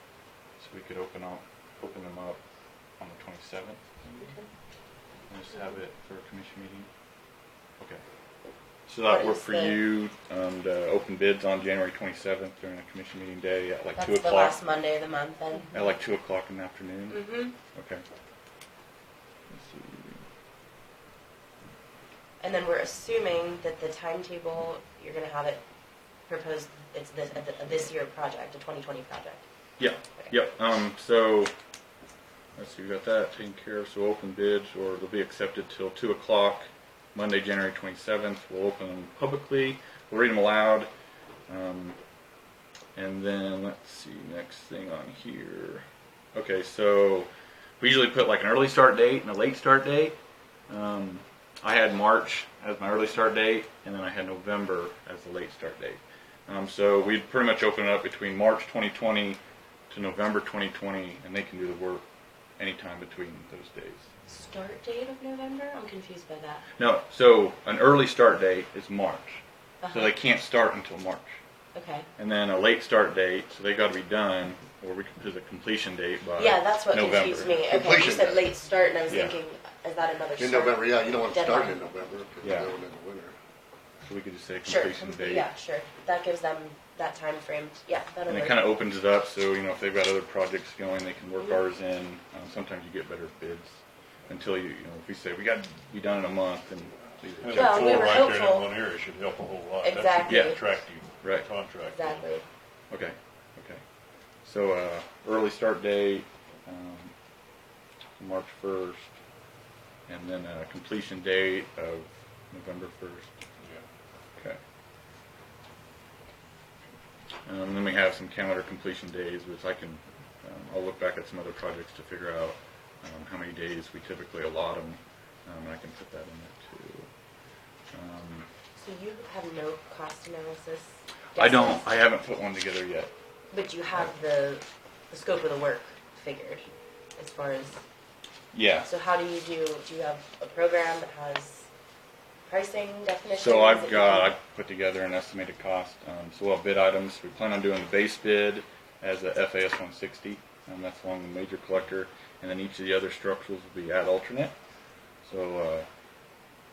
So we could open up, open them up on the twenty-seventh, and just have it for a commission meeting. Okay. So that that What work work is for for the- you, um, to open bids on January twenty-seventh during a commission meeting day at like two That's the o'clock? last Monday of the month then. At like two o'clock in the afternoon? Mm-hmm. Okay. Let's see. And then we're assuming that the timetable, you're gonna have it proposed, it's this, a th- a this year project, a twenty twenty project. Yeah, yep, um, so, let's see, we got that taken care of, so open bids, or they'll be accepted till two o'clock, Monday, January twenty-seventh, we'll open them publicly, we'll read them aloud, um, and then, let's see, next thing on here, okay, so, we usually put like an early start date and a late start date, um, I had March as my early start date, and then I had November as the late start date. Um, so we pretty much open it up between March 2020 to November 2020, and they can do the work anytime between those days. Start date of November? I'm confused by that. No, so an early start date is March, so Uh-huh. they can't start until March, Okay. and then a late start date, so they got to be done, or we can do the completion date by Yeah, that's what Uh, November. confused me. Okay, you Completion said date. late start and I was Yeah. thinking, is that another start? In November, yeah, you don't want to start in Deadline. November, because Yeah. you're going in the winter. So we could just say Sure, completion date. yeah, sure. That gives them that time frame. Yeah, that'll And work. it kind of opens it up, so, you know, if they've got other projects going, they can work ours in. Um, sometimes you get better bids until you, you know, if we say, we got to be done in a month and. we- Having Well, we four were right there in that hopeful. one area should help a whole lot. Exactly. That should Yeah. be attractive Right. contract. Exactly. Okay, okay. So, uh, early start date, um, March first, and then a completion date of November first. Yeah. Okay. Um, then we have some calendar completion days, which I can, um, I'll look back at some other projects to figure out, um, how many days we typically allot them, um, and I can put that in there too. Um, So you have no cost analysis? I don't, guesses, I haven't put one together yet. But you have the, the scope of the work figured as far as, Yeah. so how do you do, do you have a program that has pricing definitions? So that I've you got, can- I've put together an estimated cost, um, so we'll have bid items, we plan on doing the base bid as a FAS one sixty, and that's along the major collector, and then each of the other structures will be ad alternate, so, uh,